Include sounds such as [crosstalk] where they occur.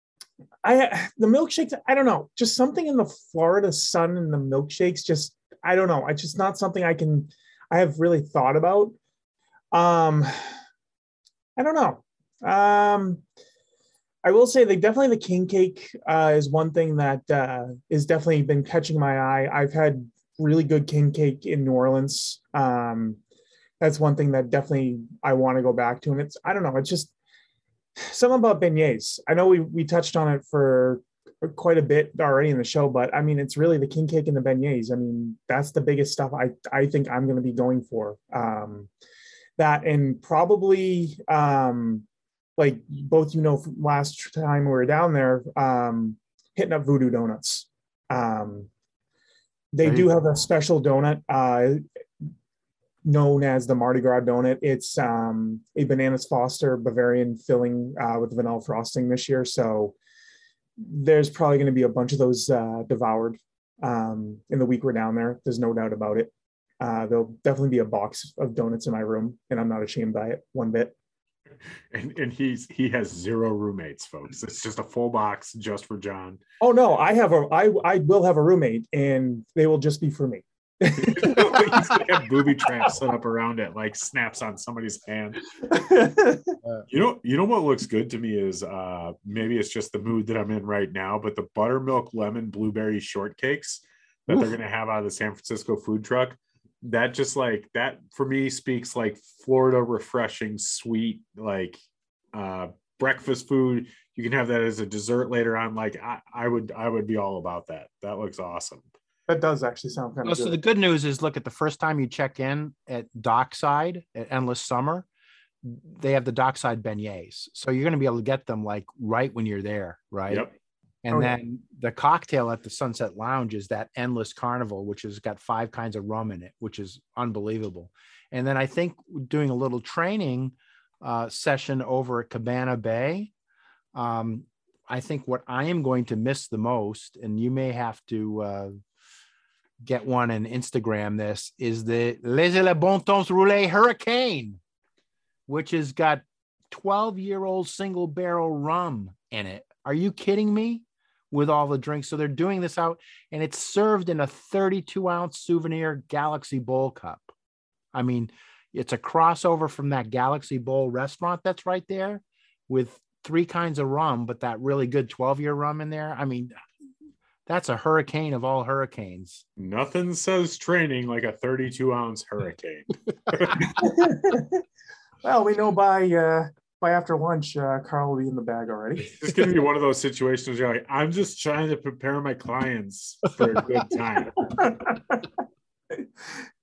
I the milkshakes, I don't know, just something in the Florida sun and the milkshakes just I don't know. It's just not something I can I have really thought about. Um I don't know. Um I will say they definitely the king cake uh, is one thing that uh, is definitely been catching my eye. I've had really good king cake in New Orleans. Um, that's one thing that definitely I want to go back to. And it's I don't know, it's just something about beignets. I know we we touched on it for quite a bit already in the show, but I mean it's really the king cake and the beignets. I mean that's the biggest stuff I I think I'm going to be going for. Um, that and probably um, like both you know last time we were down there um hitting up voodoo donuts um they There do have a special donut uh known as the mardi gras donut. It's um a bananas foster bavarian filling uh with vanilla frosting this year. So there's probably going to be a bunch of those uh devoured um in the week we're down there. There's no doubt about it. Uh there'll definitely be a box of donuts in my room and i'm not ashamed by it one bit [laughs] And and he's he has zero roommates, folks. It's just a full box just for John. Oh no, I have a I I will have a roommate and they will just be for me. [laughs] he's gonna have [laughs] booby traps set up around it, like snaps on somebody's hand. You know, you know what looks good to me is uh maybe it's just the mood that I'm in right now, but the buttermilk lemon blueberry shortcakes that they're going to have out of the San Francisco food truck. That just like that for me speaks like Florida refreshing, sweet, like uh breakfast food. You can have that as a dessert later on. Like I, I would I would be all about that. That looks awesome. That does actually sound kind Well, of so the good. good news is look at the first time you check in at Dockside at Endless Summer, they have the Dockside beignets. So you're going to be able to get them like right when you're there, right? Yep. And Oh, yeah. then the cocktail at the Sunset Lounge is that Endless Carnival, which has got five kinds of rum in it, which is unbelievable. And then I think doing a little training uh, session over at Cabana Bay. Um, I think what I am going to miss the most, and you may have to uh, get one and Instagram this, is the Les Le Bon Temps Roulé Hurricane, which has got 12 year old single barrel rum in it. Are you kidding me? With all the drinks. So they're doing this out and it's served in a 32 ounce souvenir Galaxy Bowl cup. I mean, it's a crossover from that Galaxy Bowl restaurant that's right there with three kinds of rum, but that really good 12 year rum in there. I mean, that's a hurricane of all hurricanes. Nothing says training like a 32 ounce hurricane. [laughs] well, we know by uh, by after lunch, uh, Carl will be in the bag already. It's gonna be one of those situations where you're like, I'm just trying to prepare my clients for a good time. [laughs]